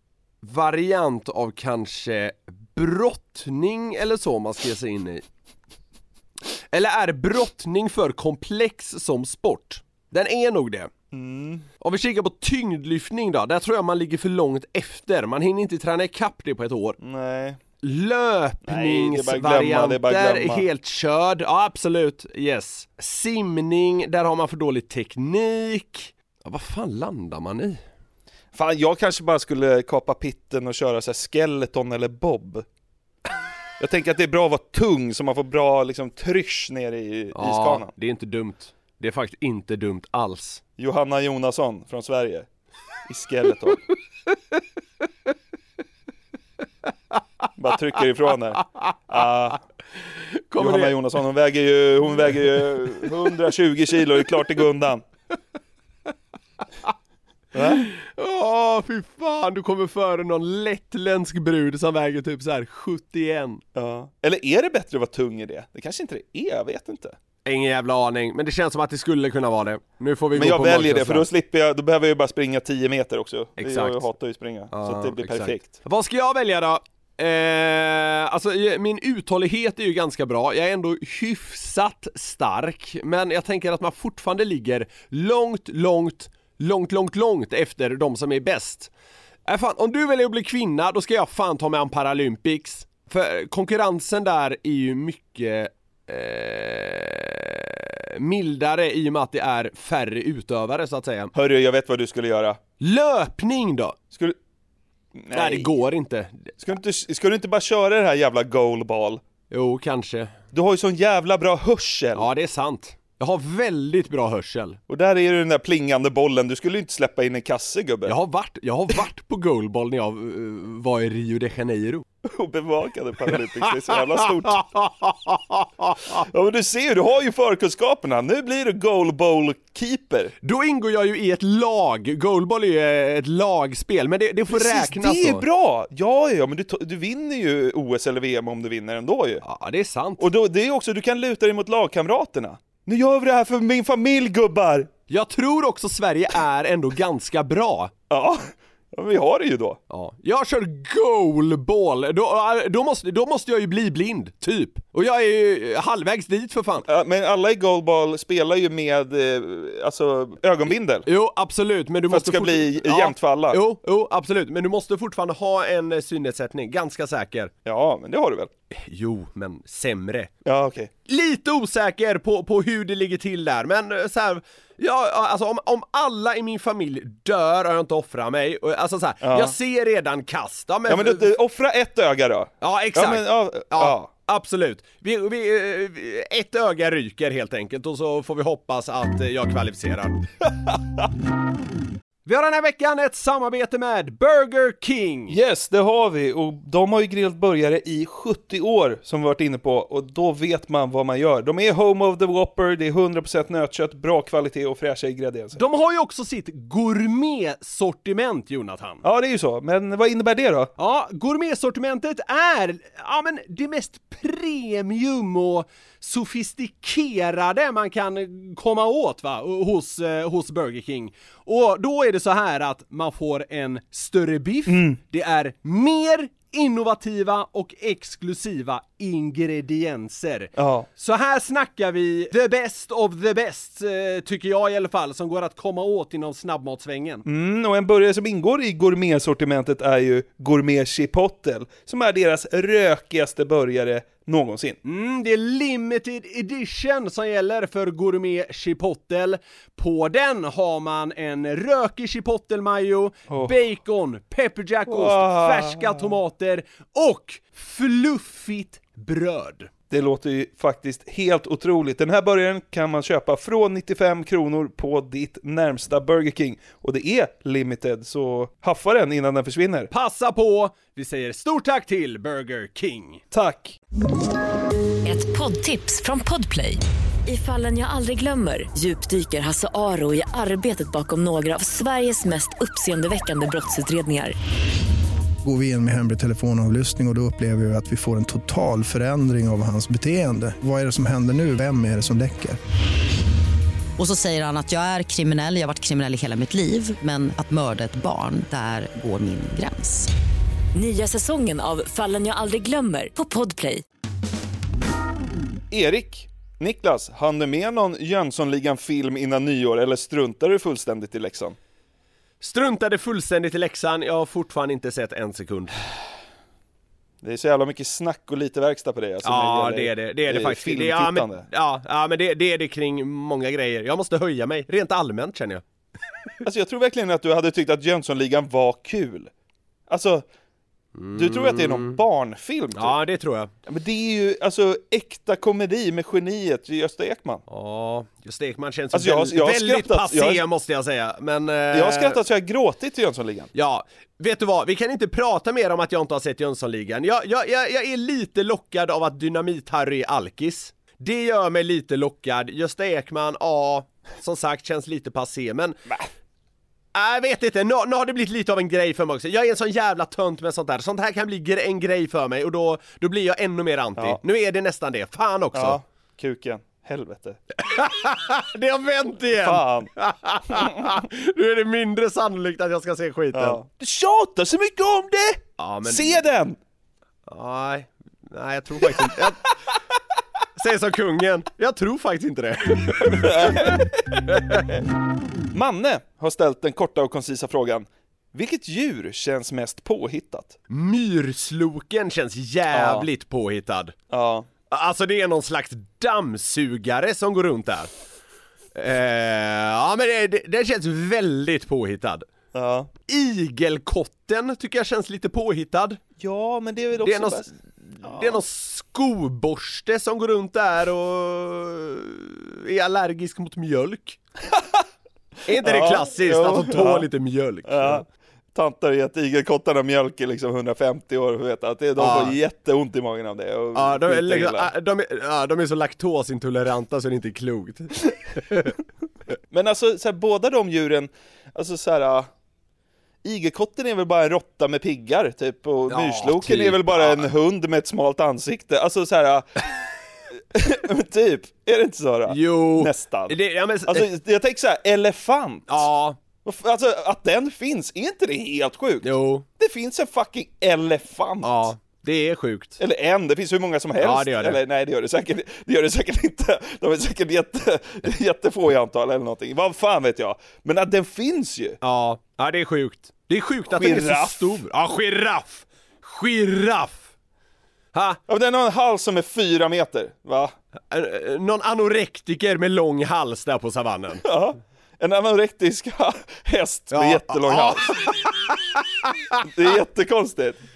variant av kanske brottning eller så man ska ge sig in i. Eller är brottning för komplex som sport? Den är nog det. Om vi kikar på tyngdlyftning då, där tror jag man ligger för långt efter. Man hinner inte träna ikapp det på ett år. Nej. Löpningsvarianter helt körd, ja absolut, yes. Simning, där har man för dålig teknik. Ja, vad fan landar man i? Fan, jag kanske bara skulle kapa pitten och köra så här skeleton eller bob. Jag tänker att det är bra att vara tung så man får bra liksom trysch nere i iskanan. det är inte dumt. Det är faktiskt inte dumt alls. Johanna Jonasson från Sverige. I skeleton. Bara trycker ifrån här. Ah, Johanna det? Jonasson, hon väger ju, hon väger ju 120 kilo, det är klart det går undan. Va? Åh fy fan, du kommer före någon lettländsk brud som väger typ så här 71. Ja. Eller är det bättre att vara tung i det? Det kanske inte det är, jag vet inte. Ingen jävla aning, men det känns som att det skulle kunna vara det. Nu får vi Men gå jag på väljer det, för då slipper jag, då behöver jag ju bara springa 10 meter också. Exakt. Jag, hatar ju att springa, så Ja, att det blir exakt. perfekt. Vad ska jag välja då? Eh, alltså eh, min uthållighet är ju ganska bra, jag är ändå hyfsat stark, men jag tänker att man fortfarande ligger långt, långt, långt, långt, långt efter de som är bäst. Äh, fan, om du väljer att bli kvinna, då ska jag fan ta mig an Paralympics. För konkurrensen där är ju mycket eh, mildare i och med att det är färre utövare så att säga. Hörru, jag vet vad du skulle göra. Löpning då? Skulle... Nej, det går inte. Ska du, inte, ska du inte bara köra det här jävla goalball? Jo, kanske. Du har ju sån jävla bra hörsel! Ja, det är sant. Jag har väldigt bra hörsel. Och där är ju den där plingande bollen, du skulle ju inte släppa in en kasse gubbe. Jag har varit, jag har varit på goalball när jag eh, var i Rio de Janeiro. Och bevakade Paralympics, det är så jävla stort. Ja men du ser ju, du har ju förkunskaperna. Nu blir du goalball-keeper. Då ingår jag ju i ett lag. Goalball är ju ett lagspel, men det, det får Precis, räknas det är då. bra! Ja, ja, men du, du vinner ju OS eller VM om du vinner ändå ju. Ja, det är sant. Och då, det är också, du kan luta dig mot lagkamraterna. Nu gör vi det här för min familj gubbar! Jag tror också Sverige är ändå ganska bra. Ja, ja men vi har det ju då. Ja. Jag kör goalball, då, då, måste, då måste jag ju bli blind, typ. Och jag är ju halvvägs dit för fan. Ja, men alla i goalball spelar ju med, eh, alltså, ögonbindel. Jo, absolut, men du För att måste det ska bli jämnt för alla. Jo, jo, absolut, men du måste fortfarande ha en eh, synnedsättning, ganska säker. Ja, men det har du väl? Jo, men sämre. Ja, okej. Lite osäker på, på hur det ligger till där, men eh, så här, ja, alltså om, om alla i min familj dör och jag inte offrar mig, alltså så här, Ja. jag ser redan kast. Ja, men, Ja men du, du, offra ett öga då. ja exakt. Ja, men, ja, Ja, absolut. Vi, vi, eh, ett öga ryker helt enkelt och så får vi hoppas att eh, jag kvalificerar. vi har den här veckan ett samarbete med Burger King. Yes, det har vi och de har ju grillat burgare i 70 år som vi varit inne på och då vet man vad man gör. De är home of the Whopper, det är 100% nötkött, bra kvalitet och fräscha ingredienser. De har ju också sitt gourmetsortiment, Jonathan. Ja, det är ju så, men vad innebär det då? Ja, gourmetsortimentet är, ja men det mest premium och sofistikerade man kan komma åt va, hos, eh, hos Burger King. Och då är det så här att man får en större biff, det är mer innovativa och exklusiva ingredienser. Ja. Så här snackar vi the best of the best, eh, tycker jag i alla fall, som går att komma åt inom snabbmatsvängen. Mm, och en burgare som ingår i gourmetsortimentet är ju Gourmet Chipotle, som är deras rökigaste burgare någonsin. Mm, det är limited edition som gäller för Gourmet Chipotle. På den har man en rökig chipotle mayo, bacon, pepperjackost, Wow. färska tomater och fluffigt bröd. Det låter ju faktiskt helt otroligt. Den här burgaren kan man köpa från 95 kronor på ditt närmsta Burger King. Och det är limited, så haffa den innan den försvinner. Passa på! Vi säger stort tack till Burger King. Tack! Ett poddtips från Podplay. I fallen jag aldrig glömmer djupdyker Hasse Aro i arbetet bakom några av Sveriges mest uppseendeväckande brottsutredningar. Går vi in med hemlig telefonavlyssning och, och då upplever vi att vi får en total förändring av hans beteende. Vad är det som händer nu? Vem är det som läcker? Och så säger han att jag är kriminell, jag har varit kriminell i hela mitt liv men att mörda ett barn, där går min gräns. Nya säsongen av Fallen jag aldrig glömmer på Podplay. Erik, Niklas, hann du med någon Jönssonligan-film innan nyår eller struntar du fullständigt i läxan? Struntade fullständigt i läxan, jag har fortfarande inte sett en sekund. Det är så jävla mycket snack och lite verkstad på dig alltså, Ja, det är det, det är det faktiskt. Det, ja, men, ja, ja, men det, det är det kring många grejer. Jag måste höja mig, rent allmänt känner jag. Alltså jag tror verkligen att du hade tyckt att Jönssonligan var kul. Alltså, du tror att det är någon barnfilm? Typ. Ja, det tror jag. Ja, Men det är ju alltså äkta komedi med geniet Gösta Ekman. Ja, just Ekman känns Alltså, jag väldigt, jag väldigt passé Jag måste jag säga, men... eh, Jag har skrattat så jag har gråtit till Jönssonligan. Ja, vet du vad? Vi kan inte prata mer om att jag inte har sett Jönssonligan. Jag, jag, jag, jag är lite lockad av att Dynamit-Harry är alkis. Det gör mig lite lockad. Gösta Ekman, ja, som sagt känns lite passé, men... Nej, Jag vet inte, nu, nu har det blivit lite av en grej för mig också. Jag är en sån jävla tönt med sånt här. Sånt här kan bli gre- en grej för mig och då, då blir jag ännu mer anti. Ja. Nu är det nästan det, fan också. Ja, kuken. Helvete. Det har vänt igen! Fan. nu är det mindre sannolikt att jag ska se skiten. Ja. Du tjatar så mycket om det! Ja, men... Se den! Nej, nej jag tror faktiskt inte... Jag... Säg som kungen, jag tror faktiskt inte det. Manne har ställt den korta och koncisa frågan vilket djur känns mest påhittat? Myrsloken känns jävligt påhittad. Ja. Alltså det är någon slags dammsugare som går runt där. Eh, ja men det känns väldigt påhittad. Ja. Igelkotten tycker jag känns lite påhittad. Ja, men det är väl också Det är, någon, bäst. det är någon skoborste som går runt där och är allergisk mot mjölk. är inte det Ja, klassiskt jo, att de tål ja. lite mjölk? Ja. Tanter har gett igelkottarna mjölk i liksom 150 år vet att det, de Ja. får jätteont i magen av det. Ja, de är, liksom, de, är, ja, de är så laktosintoleranta så det är inte klokt. Men alltså, så här, båda de djuren, alltså så här. Igelkotten är väl bara en råtta med piggar, typ, och Ja, myrsloken typ, är väl bara en hund med ett smalt ansikte. Alltså så här. typ, är det inte så då? Jo. Nästan. Det, ja, men, Alltså, jag tänker så här, elefant. ja, Alltså, att den finns, är inte det helt sjukt? jo, Det finns en fucking elefant. ja, det är sjukt. Eller en, det finns hur många som helst. Ja, det gör det. Eller nej, det gör det säkert, det gör det säkert inte. De är säkert jätte, jättefå i antal eller någonting. Vad fan vet jag. Men att den finns ju. Ja, ja det är sjukt. Det är sjukt att den är så Giraff. stor. Ja, giraff! Giraff! Ha? Ja, den har en hals som är fyra meter, va? Någon anorektiker med lång hals där på savannen. Ja. En anorektisk häst med Ja, jättelång ja. hals. Det är jättekonstigt.